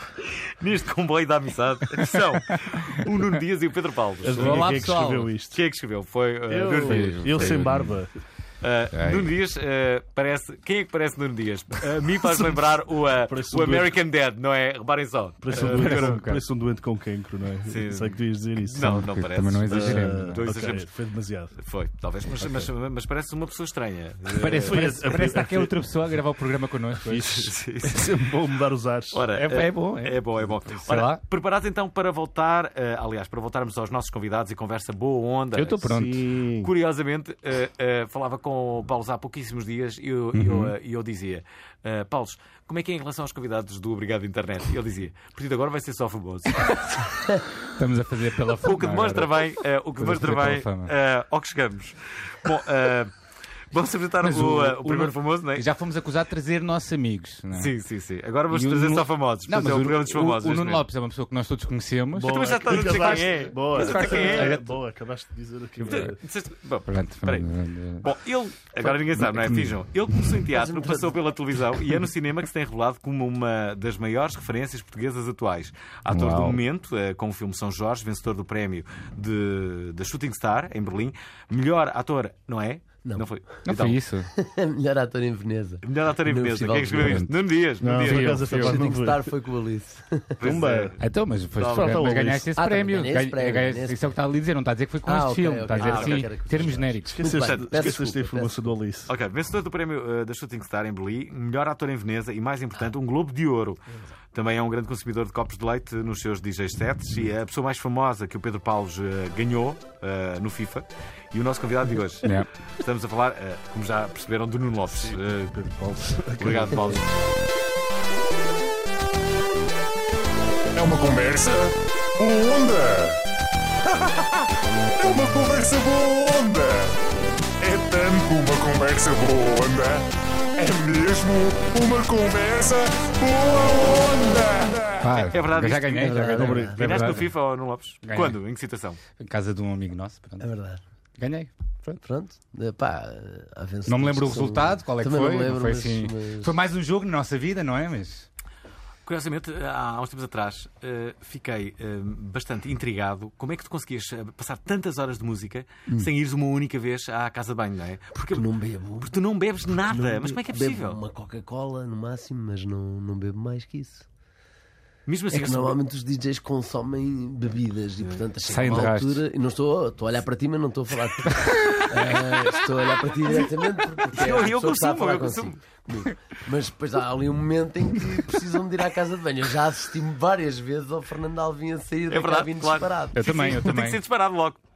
neste comboio da amizade, que são o Nuno Dias e o Pedro Paulo. Adivinha Olá, quem é que pessoal. escreveu isto? Quem é que escreveu? Foi uh, Nuno Eu, Dias. eu sem barba. Uh, É Nuno Dias uh, parece. Quem é que parece Nuno Dias? A mim faz lembrar o, uh, o Parece um doente. American Dad, não é? Reparem só. Parece um, Uh, doente, agora- com- parece um doente com cancro, não é? Sim. Sei que tu ias dizer isso. Não, não Porque parece. também não exageremos. Ah, Dois ok, exemplos. Foi demasiado. Foi, talvez, mas, mas, mas parece uma pessoa estranha. Ah, Parece, Foi parece, a- a- parece que a- há aqui outra pessoa a gravar o programa connosco. hoje. Sim, sim. É sempre bom mudar os ares. Ora, É- eh, é bom, é. é bom, é bom. Ora, lá. preparados então para voltar, eh, aliás, para voltarmos aos nossos convidados e conversa boa onda. Eu estou pronto. Sim. Curiosamente, eh, eh, falava com o Paulo há pouquíssimos dias e eu, e Uhum. eu, eh, e eu dizia: eh, Paulo, como é que é em relação aos convidados do Obrigado Internet? E ele dizia: a partir de agora vai ser só famoso. Estamos a fazer pela fama. o que demonstra agora. bem, eh, o que Podemos demonstra fazer bem pela fama. eh, ao que chegamos. Bom, eh, vamos apresentar Mas o, o- eh, o o- primeiro famoso, não é? Já fomos acusados de trazer nossos amigos. Não é? Sim, sim, sim. Agora vamos E o trazer Nuno- só famosos. Não, Portanto, é o programa dos o- famosos. o neste Nuno momento. Lopes é uma pessoa que nós todos conhecemos. Boa. já estás a dizer acabaste- quem é. Boa, Já sabes quem é. Boa, acabaste de dizer é. aqui. Eh, Disseste- Bom, Pronto, peraí. Bom, ele, agora ninguém sabe, não é? Finjam. Ele começou em teatro, passou pela televisão e é no cinema que se tem revelado como uma das maiores referências portuguesas atuais. Ator do Uau. momento, eh, com o filme São Jorge, vencedor do prémio de, da Shooting Star, em Berlim. Melhor ator, não é? Não. foi. não Então, foi isso. É Melhor ator em Veneza. Melhor ator em No Veneza. Quem é que Festival de escreveu isto? Nuno Dias. Nuno Não, Dias. por eu, acaso essa fui eu. parte Shooting não foi. Star foi com o Alice. Pois Tumba. é. Então, mas, foi, Tá, tá, mas Luís. ganhaste esse Ah, também prémio. ganhei esse Ganhaste- prémio, ganhaste- ganhei esse Isso é o que está ali a dizer, não está a dizer que foi com Ah, este ok, filme. Está a ok. dizer Ah, ok, assim, ok, ok. termos genéricos. Esqueceste, Desculpa, peço esqueceste a desculpa, informação do Alice. Ok, vencedor do prémio eh, da Shooting Star em Berlim, melhor ator em Veneza e, mais importante, um Globo de Ouro. Também é um grande consumidor de copos de leite nos seus DJ sets e é a pessoa mais famosa que o Pedro Paulo ganhou eh, no FIFA e o nosso convidado de hoje. É. Estamos a falar, eh, como já perceberam, do Nuno Lopes. Eh, Pedro Paulo. obrigado, Paulo. É uma conversa boa onda. É uma conversa boa onda. É tanto uma conversa boa onda. É mesmo uma conversa boa onda. Pá, É verdade Ah, Já isto. ganhei, É já verdade, é ganhei. verdade. Ganhaste no verdade. FIFA ou Nuno Lopes? Ganhei. Quando? Em que situação? Em Casa de um amigo nosso. pronto. É verdade. Ganhei. Pronto. Pronto. Eh, Pá, há vencedores Não me lembro o que são- resultado, qual é que Também foi. Não me não lembro, foi, mas- assim. mas- foi mais um jogo na nossa vida, não é? Mas Curiosamente, eh, há há uns tempos atrás, eh, fiquei eh, bastante intrigado. Como é que tu conseguias eh, passar tantas horas de música sem ires uma única vez à casa de banho, não é? Porque, Não bebo. porque tu não bebes nada. Mas como é que é possível? Bebo uma Coca-Cola no máximo, mas não, não bebo mais que isso. Mesmo É assim, que normalmente os DJs consomem bebidas e, portanto, Saem chega uma de rastro. altura. e Não estou, estou a olhar para ti, mas não estou a falar de ti. Eh, estou a olhar para ti diretamente. Porque é Eu- a eu pessoa que está a consumo, falar eu consigo, consumo. comigo. Mas depois há ali um momento em que precisam de ir à casa de banho. Eu já assisti-me várias vezes ao Fernando Alvim a sair da verdade, cabine claro. disparado. É eu também, eu tem que também. ser disparado logo.